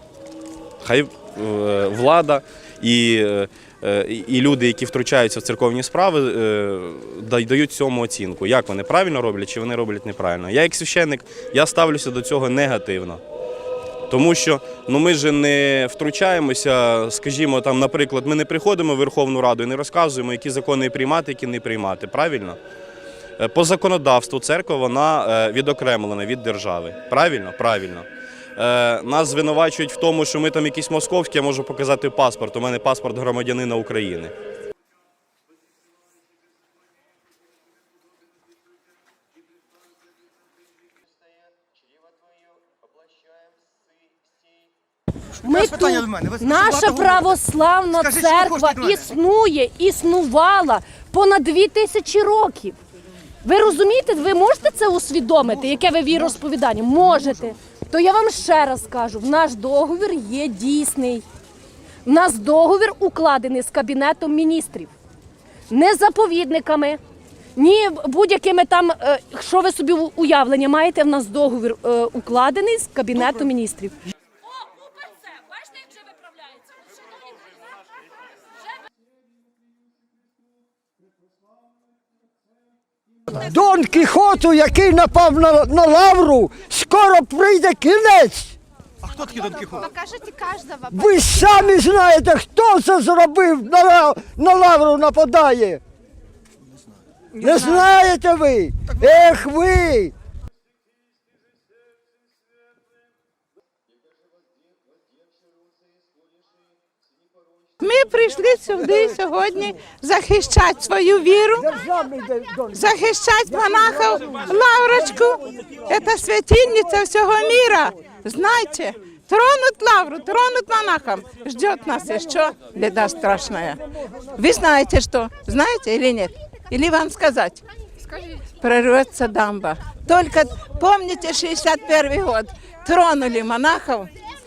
Хай е, влада і, е, е, і люди, які втручаються в церковні справи, е, дають цьому оцінку. Як вони правильно роблять чи вони роблять неправильно. Я як священник, я ставлюся до цього негативно. Тому що ну ми ж не втручаємося, скажімо, там, наприклад, ми не приходимо в Верховну Раду і не розказуємо, які закони приймати, які не приймати. Правильно? Е, По законодавству церква вона е, відокремлена від держави. Правильно? Правильно. Е, Нас звинувачують в тому, що ми там якісь московські, я можу показати паспорт. У мене паспорт громадянина України. Ми тут, до мене? Ви наша православна церква існує, існувала понад дві тисячі років. Ви розумієте, ви можете це усвідомити, яке ви віросповідання? Можете. То я вам ще раз кажу: в наш договір є дійсний. У нас договір укладений з Кабінетом міністрів, не заповідниками, ні будь-якими там, е, що ви собі уявлення маєте, в нас договір е, укладений з Кабінетом міністрів. Дон Кіхоту, який напав на, на лавру, скоро прийде кінець. А хто такий Дон Кіхот? Покажите каждого. Ви самі знаєте, хто це зробив на, ла- на лавру нападає. Не знаєте ви? Ех ви! Ми прийшли сюди сьогодні захищати свою віру, захищати монахів Лаврочку. Це святильниця всього міра. Знайте, тронуть Лавру, тронуть монахам. Ждет нас еще беда страшная. Вы знаете что? Знаете или нет? Или вам сказать? Прорвется дамба. Только помните 61 год. Тронули монахов,